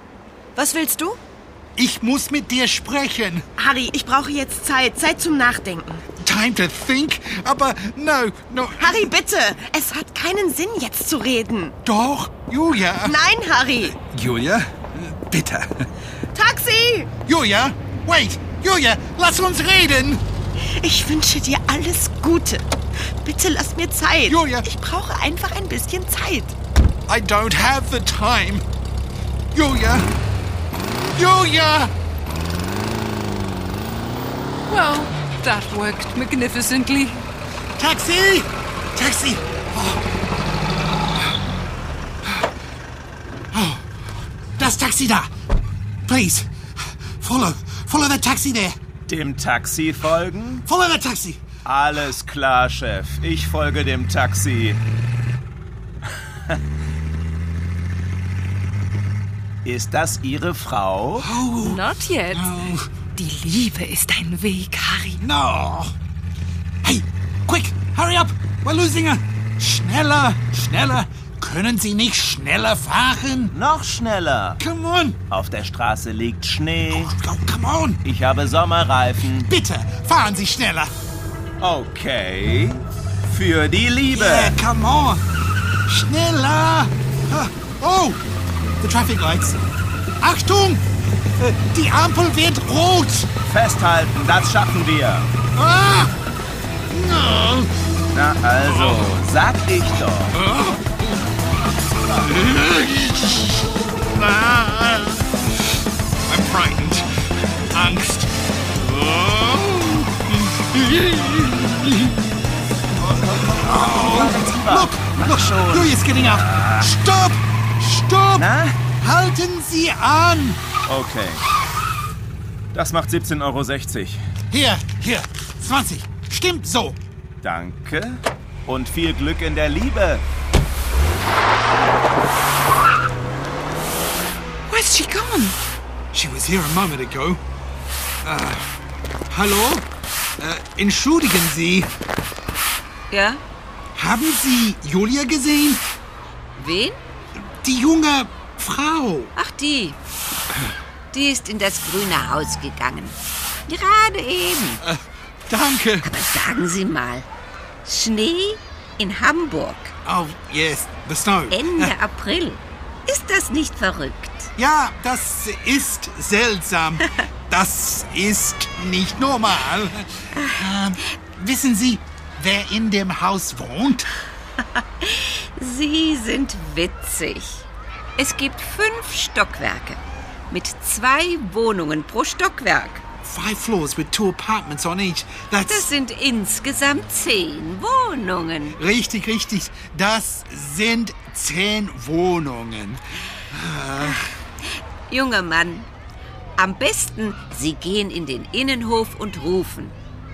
Was willst du? Ich muss mit dir sprechen. Harry, ich brauche jetzt Zeit. Zeit zum Nachdenken. Time to think, aber no, no. Harry, bitte. Es hat keinen Sinn, jetzt zu reden. Doch, Julia. Nein, Harry. Julia, bitte. Taxi! Julia, wait. Julia, lass uns reden. Ich wünsche dir alles Gute. Bitte lass mir Zeit. Julia. Ich brauche einfach ein bisschen Zeit. I don't have the time. Julia. Julia. Well, that worked magnificently. Taxi! Taxi! Oh. Das Taxi da! Please, follow, follow the taxi there. Dem Taxi folgen? Follow the taxi. Alles klar, Chef. Ich folge dem Taxi. Ist das Ihre Frau? Not yet. Die Liebe ist ein Weg, Harry. No. Hey, quick, hurry up. We're losing her. Schneller, schneller. Können Sie nicht schneller fahren? Noch schneller. Come on. Auf der Straße liegt Schnee. Oh, come on. Ich habe Sommerreifen. Bitte, fahren Sie schneller. Okay. Für die Liebe. Yeah, come on. Schneller. Ah, Oh, the traffic lights. Achtung, äh, die Ampel wird rot. Festhalten, das schaffen wir. Ah. No. Na also, sag ich doch. Ah. I'm frightened. Angst. Oh. Look, look, Julius getting out. Stopp, stopp. Na? Halten Sie an. Okay. Das macht 17,60 Euro. Hier, hier, 20. Stimmt so. Danke und viel Glück in der Liebe. Where's she gone? She was here a moment ago. Äh, Hallo? Äh, entschuldigen Sie, Ja? haben Sie Julia gesehen? Wen? Die junge Frau. Ach, die. Die ist in das grüne Haus gegangen. Gerade eben. Danke. Aber sagen Sie mal, Schnee in Hamburg, Oh, yes, the snow. Ende April. Ist das nicht verrückt? Ja, das ist seltsam. Das ist nicht normal. Ähm, wissen Sie, wer in dem Haus wohnt? Sie sind witzig. Es gibt fünf Stockwerke mit zwei Wohnungen pro Stockwerk. Five floors with two apartments on each. That's Das sind insgesamt zehn Wohnungen. richtig, richtig. Das sind zehn Wohnungen. Junger Mann, am besten, Sie gehen in den Innenhof und rufen.